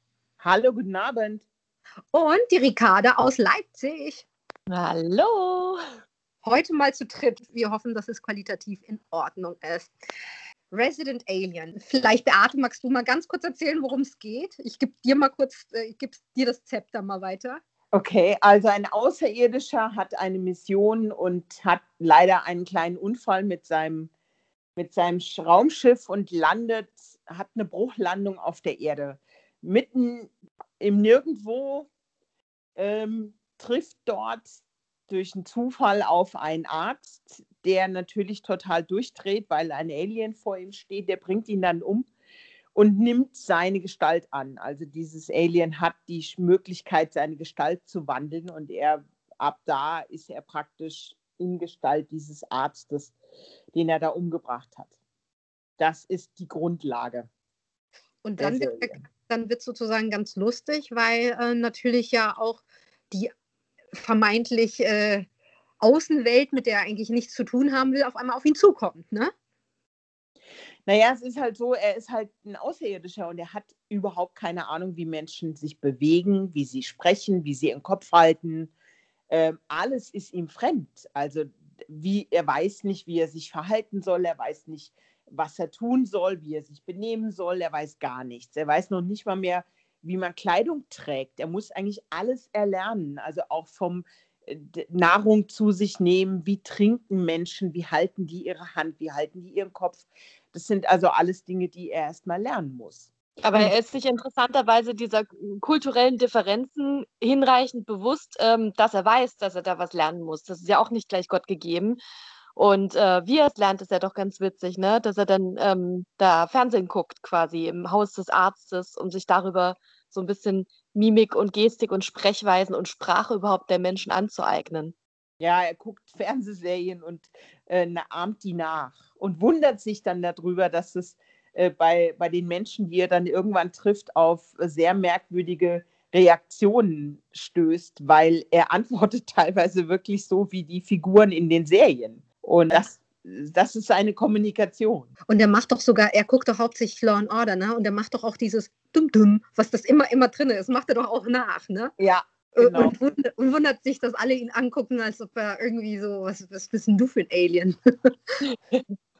Hallo, guten Abend. Und die Ricarda aus Leipzig. Hallo. Heute mal zu dritt. Wir hoffen, dass es qualitativ in Ordnung ist. Resident Alien. Vielleicht, Beate, magst du mal ganz kurz erzählen, worum es geht? Ich gebe dir mal kurz, äh, ich gebe dir das Zepter mal weiter. Okay, also ein Außerirdischer hat eine Mission und hat leider einen kleinen Unfall mit seinem, mit seinem Raumschiff und landet, hat eine Bruchlandung auf der Erde. Mitten im Nirgendwo ähm, trifft dort durch einen Zufall auf einen Arzt, der natürlich total durchdreht, weil ein Alien vor ihm steht. Der bringt ihn dann um und nimmt seine Gestalt an. Also dieses Alien hat die Möglichkeit, seine Gestalt zu wandeln und er ab da ist er praktisch in Gestalt dieses Arztes, den er da umgebracht hat. Das ist die Grundlage. Und dann wird, dann wird sozusagen ganz lustig, weil äh, natürlich ja auch die vermeintlich äh, Außenwelt, mit der er eigentlich nichts zu tun haben will, auf einmal auf ihn zukommt, ne? Naja, es ist halt so, er ist halt ein Außerirdischer und er hat überhaupt keine Ahnung, wie Menschen sich bewegen, wie sie sprechen, wie sie ihren Kopf halten. Ähm, alles ist ihm fremd. Also wie, er weiß nicht, wie er sich verhalten soll, er weiß nicht, was er tun soll, wie er sich benehmen soll, er weiß gar nichts. Er weiß noch nicht mal mehr, wie man Kleidung trägt. Er muss eigentlich alles erlernen, also auch vom äh, Nahrung zu sich nehmen, wie trinken Menschen, wie halten die ihre Hand, wie halten die ihren Kopf. Das sind also alles Dinge, die er erst mal lernen muss. Aber er ist sich interessanterweise dieser kulturellen Differenzen hinreichend bewusst, ähm, dass er weiß, dass er da was lernen muss. Das ist ja auch nicht gleich Gott gegeben. Und äh, wie er es lernt, ist ja doch ganz witzig, ne? dass er dann ähm, da Fernsehen guckt, quasi im Haus des Arztes und sich darüber so ein bisschen Mimik und Gestik und Sprechweisen und Sprache überhaupt der Menschen anzueignen. Ja, er guckt Fernsehserien und äh, ahmt die nach und wundert sich dann darüber, dass es äh, bei, bei den Menschen, die er dann irgendwann trifft, auf sehr merkwürdige Reaktionen stößt, weil er antwortet teilweise wirklich so wie die Figuren in den Serien. Und das das ist seine Kommunikation. Und er macht doch sogar, er guckt doch hauptsächlich Law and Order, ne? Und er macht doch auch dieses Dumm-Dumm, was das immer, immer drin ist, macht er doch auch nach, ne? Ja. Äh, genau. Und, wundert, und wundert sich, dass alle ihn angucken, als ob er irgendwie so, was, was bist denn du für ein Alien?